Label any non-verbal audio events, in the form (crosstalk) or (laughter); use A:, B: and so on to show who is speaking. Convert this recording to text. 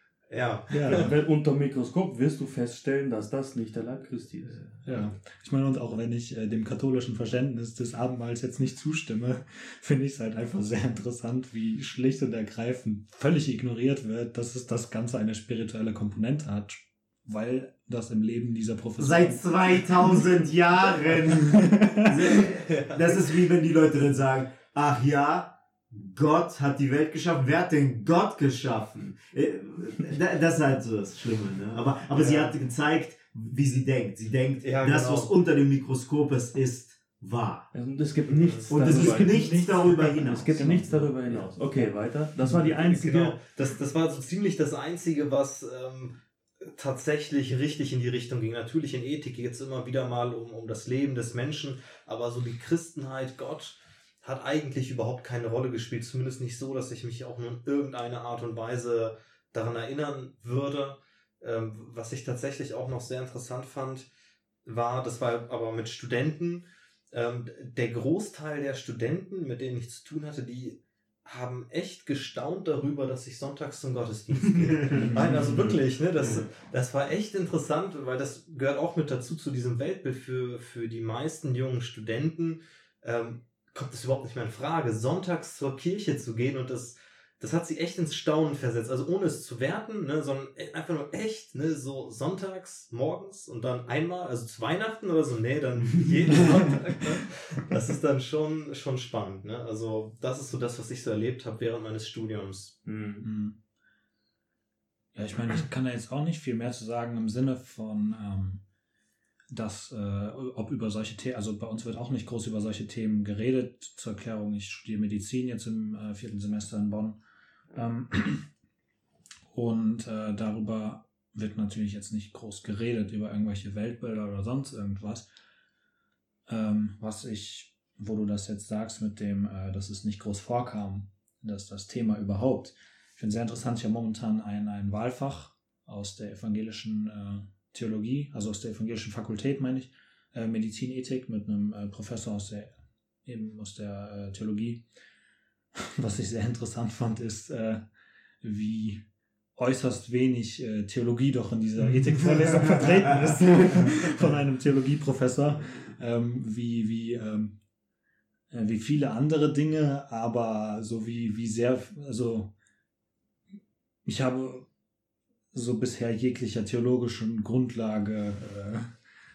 A: Ja.
B: ja. Wenn unter Mikroskop wirst du feststellen, dass das nicht der Leib Christi ist.
C: Ja. Ich meine, und auch wenn ich äh, dem katholischen Verständnis des Abendmahls jetzt nicht zustimme, (laughs) finde ich es halt einfach sehr interessant, wie schlicht und ergreifend völlig ignoriert wird, dass es das Ganze eine spirituelle Komponente hat. Weil das im Leben dieser Professor.
D: Seit 2000 Jahren! (laughs) das ist wie wenn die Leute dann sagen, ach ja, Gott hat die Welt geschaffen. Wer hat denn Gott geschaffen? Äh, das ist halt so das Schlimme. Ne? Aber, aber ja. sie hat gezeigt, wie sie denkt. Sie denkt, ja, das, genau. was unter dem Mikroskop ist, ist wahr.
B: Und es gibt nichts
D: Und es gibt nichts, nichts darüber hinaus.
B: Es gibt nichts darüber hinaus. Okay, weiter. Das war die einzige. Genau.
A: Das, das war so ziemlich das Einzige, was ähm, tatsächlich richtig in die Richtung ging. Natürlich in Ethik geht es immer wieder mal um, um das Leben des Menschen, aber so die Christenheit, Gott, hat eigentlich überhaupt keine Rolle gespielt. Zumindest nicht so, dass ich mich auch nur in irgendeiner Art und Weise daran erinnern würde. Ähm, was ich tatsächlich auch noch sehr interessant fand, war, das war aber mit Studenten, ähm, der Großteil der Studenten, mit denen ich zu tun hatte, die haben echt gestaunt darüber, dass ich sonntags zum Gottesdienst gehe. (laughs) Nein, also wirklich, ne, das, das war echt interessant, weil das gehört auch mit dazu zu diesem Weltbild für, für die meisten jungen Studenten. Ähm, kommt es überhaupt nicht mehr in Frage, sonntags zur Kirche zu gehen und das, das hat sie echt ins Staunen versetzt. Also ohne es zu werten, ne, sondern e, einfach nur echt, ne, so sonntags, morgens und dann einmal, also zu Weihnachten oder so, nee, dann (laughs) jeden Sonntag. Ne? Das ist dann schon, schon spannend. Ne? Also das ist so das, was ich so erlebt habe während meines Studiums. Mhm.
C: Ja, ich meine, ich kann da jetzt auch nicht viel mehr zu sagen im Sinne von, ähm, dass, äh, ob über solche Themen, also bei uns wird auch nicht groß über solche Themen geredet. Zur Erklärung, ich studiere Medizin jetzt im äh, vierten Semester in Bonn. Ähm, (clears throat) und äh, darüber wird natürlich jetzt nicht groß geredet, über irgendwelche Weltbilder oder sonst irgendwas. Ähm, was ich, wo du das jetzt sagst, mit dem, äh, dass es nicht groß vorkam, dass das Thema überhaupt. Ich finde sehr interessant, ich habe momentan ein, ein Wahlfach aus der evangelischen äh, Theologie, also aus der evangelischen Fakultät, meine ich, äh, Medizinethik mit einem äh, Professor aus der, eben aus der äh, Theologie. (laughs) Was ich sehr interessant fand, ist, äh, wie äußerst wenig äh, Theologie doch in dieser Ethikvorlesung (laughs) vertreten ist (laughs) von einem Theologieprofessor, ähm, wie, wie, ähm, äh, wie viele andere Dinge, aber so wie, wie sehr, also ich habe so bisher jeglicher theologischen Grundlage,